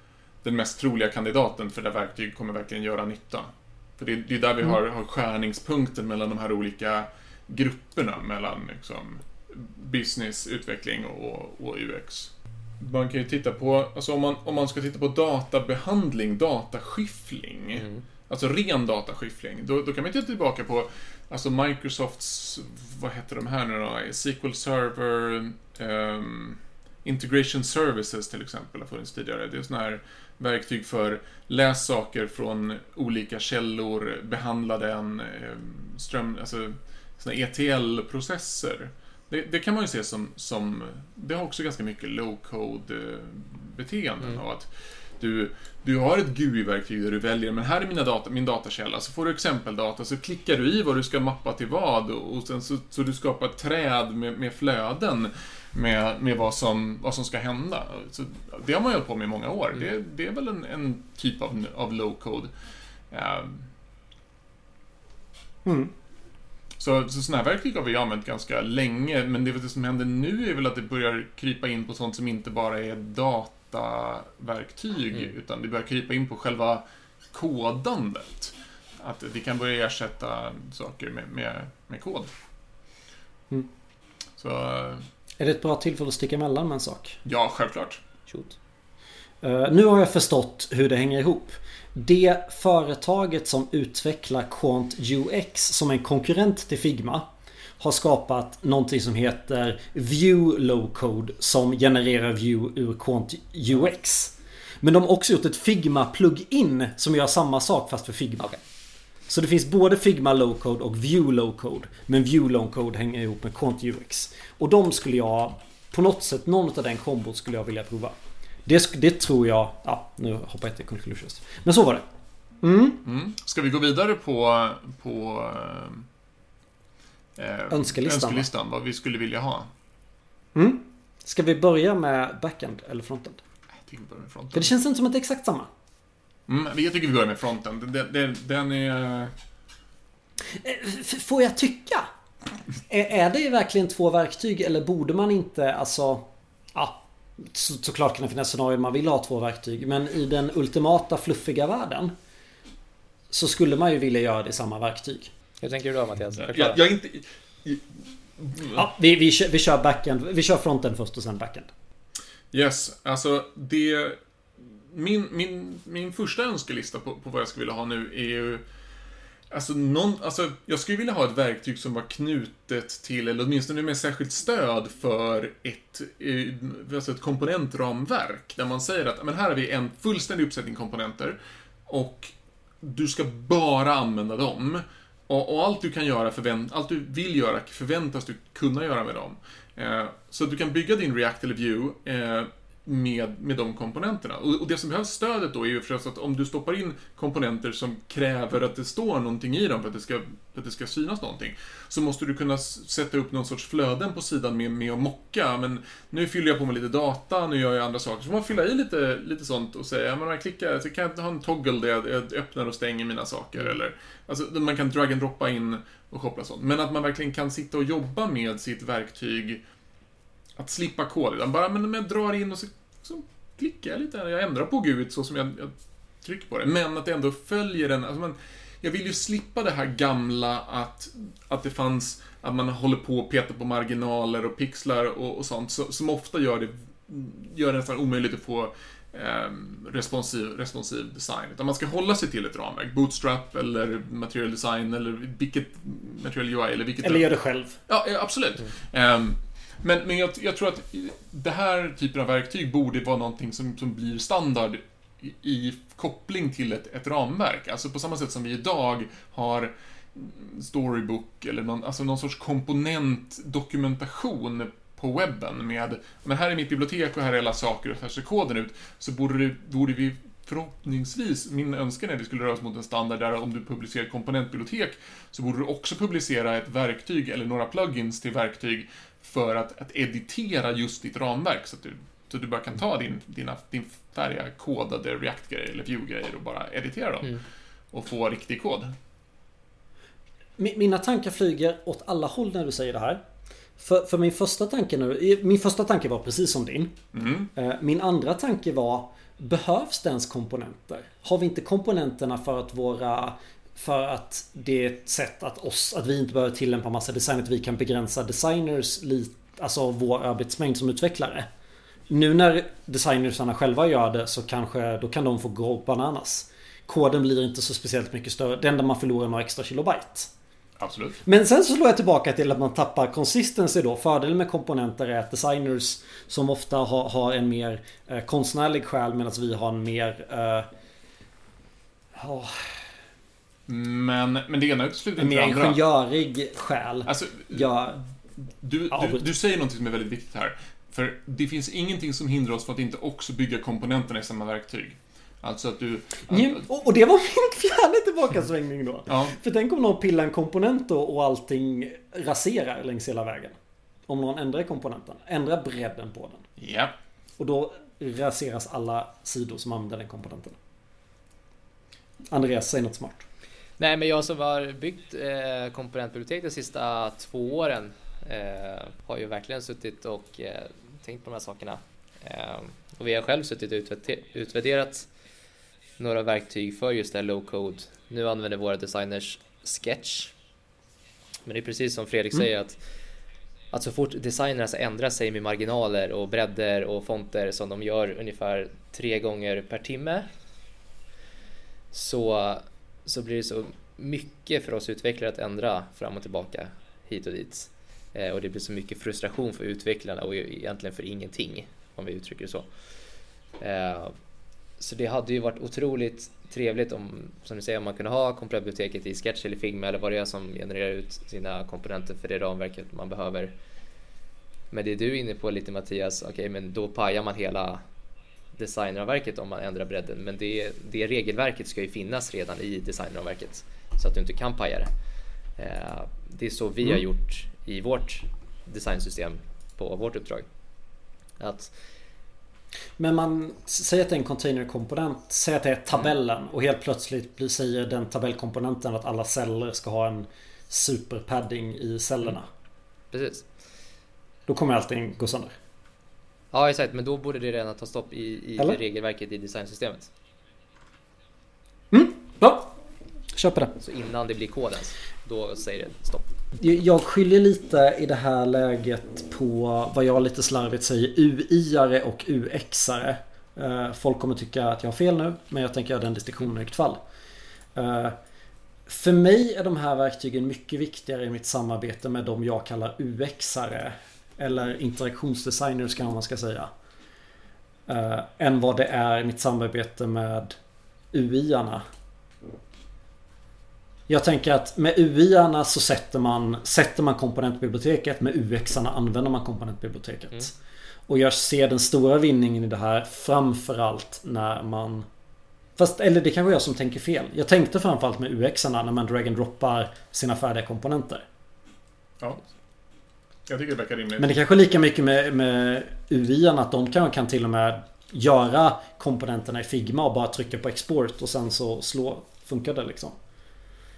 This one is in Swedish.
den mest troliga kandidaten för där verktyg kommer verkligen göra nytta. För det, det är där vi Mm. har, har skärningspunkten mellan de här olika grupperna, mellan liksom, business, utveckling och, och UX. Man kan ju titta på, alltså om man, om man ska titta på databehandling, dataskiffling, Mm. Alltså ren dataskiffling. Då, då kan man titta tillbaka på alltså Microsofts, vad heter de här nu då? SQL Server, ehm, Integration Services till exempel har funnits tidigare. Det är sådana här verktyg för läs saker från olika källor, behandla den, ehm, ström, alltså ETL-processer. Det, det kan man ju se som, som, det har också ganska mycket low-code-beteenden Mm. av att du, du har ett GUI-verktyg där du väljer, men här är mina data, min datakälla, så får du exempeldata, så klickar du i vad du ska mappa till vad och sen så, så du skapar ett träd med, med flöden med, med vad, som, vad som ska hända. Så det har man ju hållit på med i många år. Mm. Det, det är väl en, en typ av, av low-code. Eh, Mm. Så, så sådana här verktyg har vi använt ganska länge, men det, det som händer nu är väl att det börjar krypa in på sånt som inte bara är dataverktyg, Mm. utan det börjar krypa in på själva kodandet. Att det kan börja ersätta saker med, med, med kod. Mm. Så, Är det ett bra tillfälle att sticka emellan med en sak? ja, självklart. Shoot. Eh, nu har jag förstått hur det hänger ihop. Det företaget som utvecklar Quant UX som en konkurrent till Figma har skapat någonting som heter View Low Code som genererar View ur Quant UX. Men de har också gjort ett Figma plugin som gör samma sak fast för Figma. Okej. Så det finns både Figma Low Code och View Low Code. Men View Low Code hänger ihop med Quant UX. Och de skulle jag på något sätt, någon av den kombon skulle jag vilja prova. Det, det tror jag, ja nu hoppar jag till conclusions. Men så var det. Mm. Mm. Ska vi gå vidare på, på eh, eh, Önskelistan, va? önskelistan, vad vi skulle vilja ha? Mm. Ska vi börja med backend eller frontend? Jag tycker vi börjar med För fronten. det känns inte som att det är exakt samma. Mm, jag tycker vi börjar med fronten. Den, den, den är... Eh, Får jag tycka? Är är det verkligen två verktyg eller borde man inte alltså... Ja, så, såklart kan det finnas scenarier man vill ha två verktyg. Men i den ultimata fluffiga världen så skulle man ju vilja göra det i samma verktyg. Hur tänker du då Mattias? Jag, jag inte... Ja, vi, vi, kör, vi kör backend. Vi kör fronten först och sen backend. Yes, alltså det... Min, min, min första önskelista på, på vad jag skulle vilja ha nu är ju... Alltså, någon, alltså, jag skulle vilja ha ett verktyg som var knutet till, eller åtminstone med särskilt stöd för ett, eh, alltså ett komponentramverk. Där man säger att men här har vi en fullständig uppsättning komponenter och du ska bara använda dem. Och, och allt du kan göra, förvänt, allt du vill göra förväntas du kunna göra med dem. Eh, så att du kan bygga din React eller Vue eh, med, med de komponenterna. Och, och, det som behövs stödet då är ju förstås att om du stoppar in komponenter som kräver att det står någonting i dem för att det ska, för att det ska synas någonting, så måste du kunna sätta upp någon sorts flöden på sidan med, med att mocka. Men nu fyller jag på med lite data, nu gör jag andra saker. Så får man fylla i lite, lite sånt och säga, men jag klickar, så kan jag ha en toggle där jag, jag öppnar och stänger mina saker. Mm. Eller, alltså, man kan drag and droppa in och koppla sånt. Men att man verkligen kan sitta och jobba med sitt verktyg att slippa kod. Utan bara, men jag drar in och så, så klickar jag lite. Jag ändrar på GUIT så som jag, jag trycker på det. Men att det ändå följer den. Alltså man, jag vill ju slippa det här gamla att, att det fanns, att man håller på och petar på marginaler och pixlar och, och sånt. Så, som ofta gör det, gör det nästan omöjligt att få eh, responsiv, responsiv design. Utan man ska hålla sig till ett ramverk. Bootstrap eller material design eller vilket material UI eller vilket... Eller gör det själv. Ja, absolut. Mm. Um, men, men jag, jag, tror att det här typen av verktyg borde vara någonting som, som blir standard i, i koppling till ett, ett, ramverk. Alltså på samma sätt som vi idag har Storybook eller någon, alltså någon sorts komponentdokumentation på webben med, men här är mitt bibliotek och här är alla saker och här ser koden ut, så borde, det, borde vi förhoppningsvis, min önskan är att vi skulle röra oss mot en standard där om du publicerar komponentbibliotek så borde du också publicera ett verktyg eller några plugins till verktyg för att, att editera just ditt ramverk så att du, så du bara kan ta din, dina, din färdiga kodade React-grejer eller Vue-grejer och bara editera dem. Mm. Och få riktig kod. Mina tankar flyger åt alla håll när du säger det här. För, för min första tanke nu, min första tanke var precis som din. Mm. Eh, min andra tanke var Behövs det ens komponenter? Har vi inte komponenterna för att våra för att det är ett sätt att oss, att vi inte behöver tillämpa massa design, att vi kan begränsa designers, lite, alltså vår arbetsmängd som utvecklare. Nu när designersarna själva gör det så kanske, då kan de få gå bananas. Koden blir inte så speciellt mycket större. Det enda man förlorar är några extra kilobyte. Absolut. Men sen så slår jag tillbaka till att man tappar consistency då. Fördelen med komponenter är att designers som ofta har, har en mer eh, konstnärlig själ medan vi har en mer... Eh, oh, men, men det ena utesluter inte det andra. En mer ingenjörig själ. Alltså, ja, du, du, du säger någonting som är väldigt viktigt här. För det finns ingenting som hindrar oss från att inte också bygga komponenterna i samma verktyg. Alltså att du... Ja, och det var min fjärde tillbakasvängning då. Ja. För tänk om någon pillar en komponent då och allting raserar längs hela vägen. Om någon ändrar komponenten. Ändrar bredden på den. Ja. Och då raseras alla sidor som använder den komponenten. Andreas, säg något smart. Nej, men jag som har byggt eh, komponentbibliotek de sista två åren eh, har ju verkligen suttit och eh, tänkt på de här sakerna. Eh, och vi har själv suttit och utvärderat några verktyg för just det här low code. Nu använder våra designers Sketch. Men det är precis som Fredrik mm. säger att att så fort designerna ändrar sig med marginaler och bredder och fonter som de gör ungefär tre gånger per timme så så blir det så mycket för oss utvecklare att ändra fram och tillbaka hit och dit. Eh, och det blir så mycket frustration för utvecklarna och egentligen för ingenting om vi uttrycker det så. Eh, så det hade ju varit otroligt trevligt om, som du säger, om man kunde ha komplettbiblioteket i Sketch eller Figma eller vad det är som genererar ut sina komponenter för det ramverket man behöver. Men det du är inne på lite Mattias, okej okay, men då pajar man hela designramverket om man ändrar bredden men det, det regelverket ska ju finnas redan i designramverket så att du inte kan paja det. Eh, det är så vi mm. har gjort i vårt designsystem på vårt uppdrag. Att men man säger att det är en containerkomponent, säger att det är tabellen mm. och helt plötsligt säger den tabellkomponenten att alla celler ska ha en superpadding i cellerna. Mm. Precis. Då kommer allting gå sönder. Ja exakt, men då borde det redan ta stopp i, i regelverket i designsystemet. Mm, ja. Köper det. Så innan det blir kodens, då säger det stopp. Jag skiljer lite i det här läget på vad jag lite slarvigt säger UI-are och UX-are. Eh, folk kommer tycka att jag har fel nu, men jag tänker göra den distinktionen i vilket fall. Eh, för mig är de här verktygen mycket viktigare i mitt samarbete med de jag kallar UX-are. Eller interaktionsdesigners kanske man ska säga. Uh, än vad det är mitt samarbete med UI-arna. Jag tänker att med UI-arna så sätter man, sätter man komponentbiblioteket. Med UX-arna använder man komponentbiblioteket. Mm. Och jag ser den stora vinningen i det här framförallt när man Fast, eller det kanske är jag som tänker fel. Jag tänkte framförallt med UX-arna när man drag and droppar sina färdiga komponenter. Ja. Jag tycker det verkar rimligt. Men det kanske är lika mycket med, med UI-arna att de kan, kan till och med göra komponenterna i Figma och bara trycka på export och sen så slå, funkar det liksom.